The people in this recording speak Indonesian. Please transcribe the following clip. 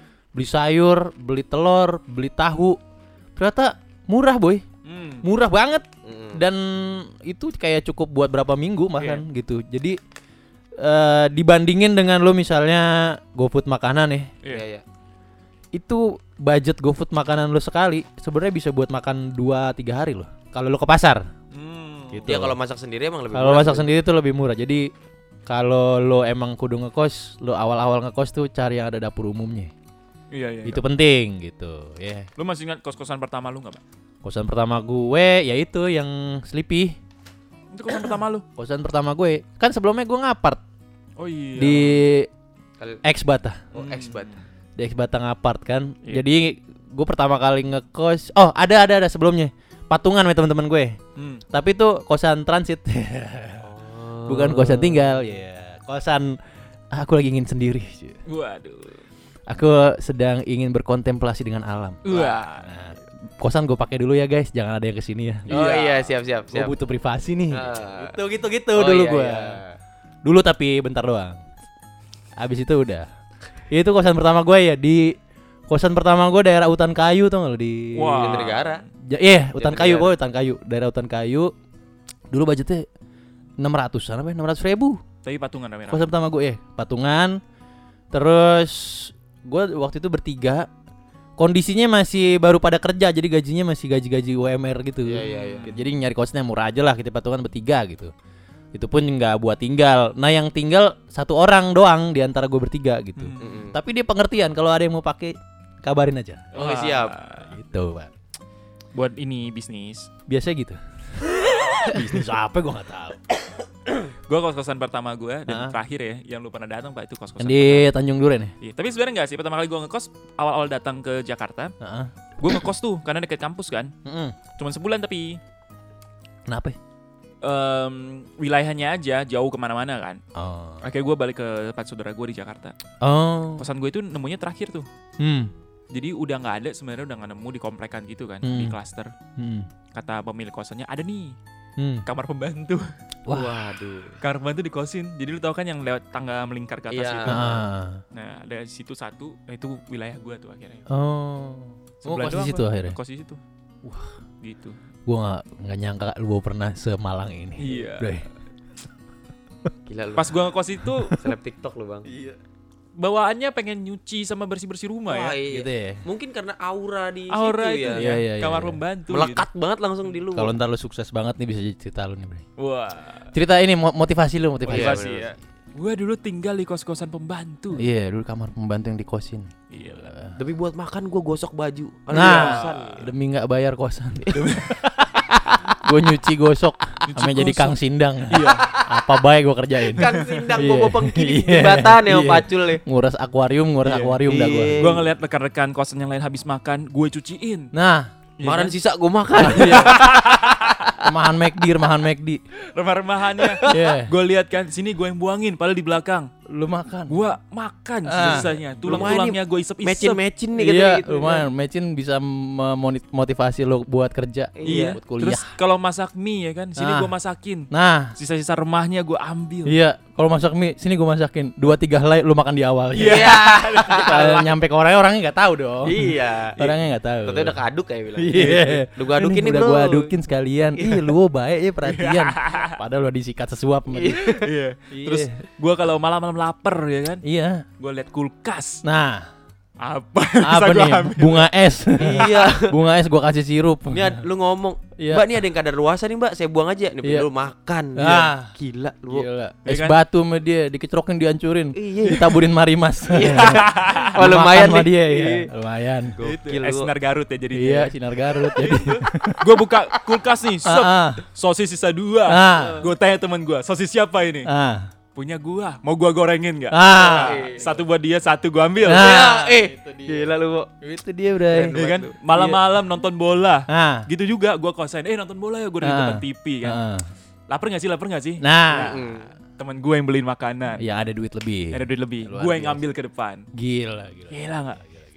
Beli sayur, beli telur, beli tahu. Ternyata murah, boy. Hmm. Murah banget Mm-mm. dan itu kayak cukup buat berapa minggu makan gitu. Jadi eh dibandingin dengan lo misalnya GoFood makanan nih, Iya. Iya, iya. itu budget GoFood makanan lo sekali sebenarnya bisa buat makan 2 3 hari loh. Kalau lo ke pasar. Hmm. Gitu. Ya kalau masak sendiri emang lebih Kalau murah masak tuh. sendiri tuh lebih murah. Jadi kalau lo emang kudu ngekos, lo awal-awal ngekos tuh cari yang ada dapur umumnya. Iya, iya. Itu penting gitu. Ya. Lu masih ingat kos-kosan pertama lu nggak, Pak? Kosan pertama gue yaitu yang Sleepy. Itu kosan pertama lu. Kosan pertama gue. Kan sebelumnya gue ngapart Oh iya. di X Bata. Oh, Hmm. X-Bat. Di X Bata ngapart kan. Iya. Jadi gue pertama kali ngekos. Oh, ada ada ada sebelumnya. Patungan sama teman-teman gue. Hmm. Tapi itu kosan transit. Oh. Bukan kosan tinggal. Ya, kosan aku lagi ingin sendiri. Waduh. Aku sedang ingin berkontemplasi dengan alam. Wah. Nah, kosan gue pakai dulu ya guys, jangan ada yang ke sini ya. Oh Iya. iya, siap siap Gue siap. butuh privasi nih. Ah. Gitu gitu gitu Oh, dulu iya, gue. iya. Dulu tapi bentar doang. Abis itu udah. Itu kosan pertama gue ya di kosan pertama gue daerah hutan kayu tuh lo di. Wah. Jatinegara. Ja- Iya, hutan kayu, pokoknya hutan kayu, daerah hutan kayu. Dulu budgetnya 600 apa ya? 600 ribu Tapi patungan rame-rame. Kosan pertama gue, eh, patungan. Terus gue waktu itu bertiga. Kondisinya masih baru pada kerja, jadi gajinya masih gaji-gaji UMR gitu. Iya, iya, iya. Jadi nyari kosnya murah aja lah, kita patungan bertiga gitu. Itu pun nggak buat tinggal. Nah yang tinggal satu orang doang di antara gue bertiga gitu. Hmm. Mm-mm. Tapi dia pengertian kalau ada yang mau pakai kabarin aja. Oh, Wah. siap. Gitu pak. Buat ini bisnis. Biasanya gitu. Bisnis apa gue nggak tahu. Gua kos-kosan pertama gua dan Ah. terakhir ya yang lu pernah datang Pak itu kos-kosan. Yang di Tanjung Duren ya. pertama. Iya, tapi sebenarnya enggak sih pertama kali gua ngekos awal-awal datang ke Jakarta, Heeh. gua ngekos tuh karena deket kampus kan. Mm-mm. Cuman sebulan tapi Kenapa? em, wilayahnya aja jauh ke mana-mana kan. Oh. Akhirnya gua balik ke tempat saudara gua di Jakarta. Oh. Kosan gue itu nemunya terakhir tuh. Hmm. Jadi udah nggak ada sebenarnya udah nggak nemu di komplekan gitu kan Hmm. di klaster. Hmm. Kata pemilik kosannya ada nih Hmm. kamar pembantu. Wah. Waduh. kamar pembantu dikosin. Jadi lu tahu kan yang lewat tangga melingkar ke atas Iya. itu. Ah. Nah, ada di situ satu, nah itu wilayah gua tuh akhirnya. Oh. Oh, Sebulan kos di situ akhirnya. Kos di situ. Wah, gitu. Gua nggak nggak nyangka lu pernah semalang ini. Iya. Doi. Gila lu. Pas gua ngekos itu seleb TikTok lu, Bang. Bawaannya pengen nyuci sama bersih-bersih rumah Wah, ya. iya. Gitu ya. Mungkin karena aura di Aura situ itu ya. ya, Iya, iya, iya, kamar iya. pembantu. Melekat banget langsung di lu. Kalau ntar lu sukses banget nih bisa jadi cerita lu nih, Bre. gitu. Wah, Cerita ini mo- motivasi lu, motivasi. Iya, motivasi ya. Gua dulu tinggal di kos-kosan pembantu. Iya, dulu kamar pembantu yang dikosin. Gila. Demi buat makan gua gosok baju. Aduh, Nah, demi nggak bayar kosan. gue nyuci gosok, sampai jadi kang sindang. Iya. Apa baik gue kerjain. Kang Sindang Iya. bawa pengkini Iya. jembatan ya Iya. pacul ya. Nguras akuarium, nguras Iya. akuarium dah gue. Iya. Gua ngeliat rekan-rekan kosan yang lain habis makan, gue cuciin. Nah, Iya Kemarin kan? sisa gua makan. remahan McD, remahan McD. remah-remahannya. Iya. gue lihat kan, sini gue yang buangin, padahal di belakang. Lu makan. Gua makan Ah. sisanya. Tulang-tulangnya gue isep-isep. Mecin-mecin nih Iya, gitu. lumayan. Mecin bisa memotivasi lo buat kerja, Iya. buat kuliah. Terus kalau masak mie ya kan, sini Ah. gue masakin. Nah, Sisa-sisa remahnya gue ambil. iya. Kalau masak mie, sini gue masakin. Dua tiga helai lu makan di awal. Iya. Kalau nyampe ke orangnya orangnya nggak tahu dong. Iya. Orangnya nggak tahu. Katanya udah kaduk kayak bilang. Iya. Lu gua adukin Ini nih, udah Bro. gua adukin sekalian. Ih, lu baik ya perhatian. Padahal udah disikat sesuap. Iya. Iya. Terus gue kalau malam-malam lapar ya kan, Iya. gue liat kulkas. Nah, Apa? apa gua nih? ambil? Bunga es. Iya. Bunga es gua kasih sirup. Ini lu ngomong, Iya. Mbak ini ada yang kadar luasa nih Mbak, saya buang aja. Nih Iya. lu makan. Ah. Gila lu. Gila. Iya Es kan? batu sama dia, dikecrokin dihancurin. Iya. Ditaburin marimas. Oh, lumayan sama nih. dia ya. Iya. Lumayan. Gokil es lu. sinar Garut ya jadi. Iya, sinar Garut jadi. gue buka kulkas nih, set, Ah, sosis sisa dua. Ah. Gue tanya teman gue, sosis siapa ini? ah. Punya gua. Mau gua gorengin nggak? Ah. Satu buat dia, satu gua ambil. Nah, eh, itu dia. gila lu, Bu. Itu dia, Bray. Iya kan? Malam-malam nonton bola. Ah. Gitu juga gua kosain, eh nonton bola ya gue di Ah. depan TV kan. Ah. Lapar gak sih? Lapar gak sih? Nah, Mm. Temen gue yang beliin makanan. yang ada duit lebih. Ada duit lebih. Gue yang ngambil ke depan. Gila, gila. Gila gak?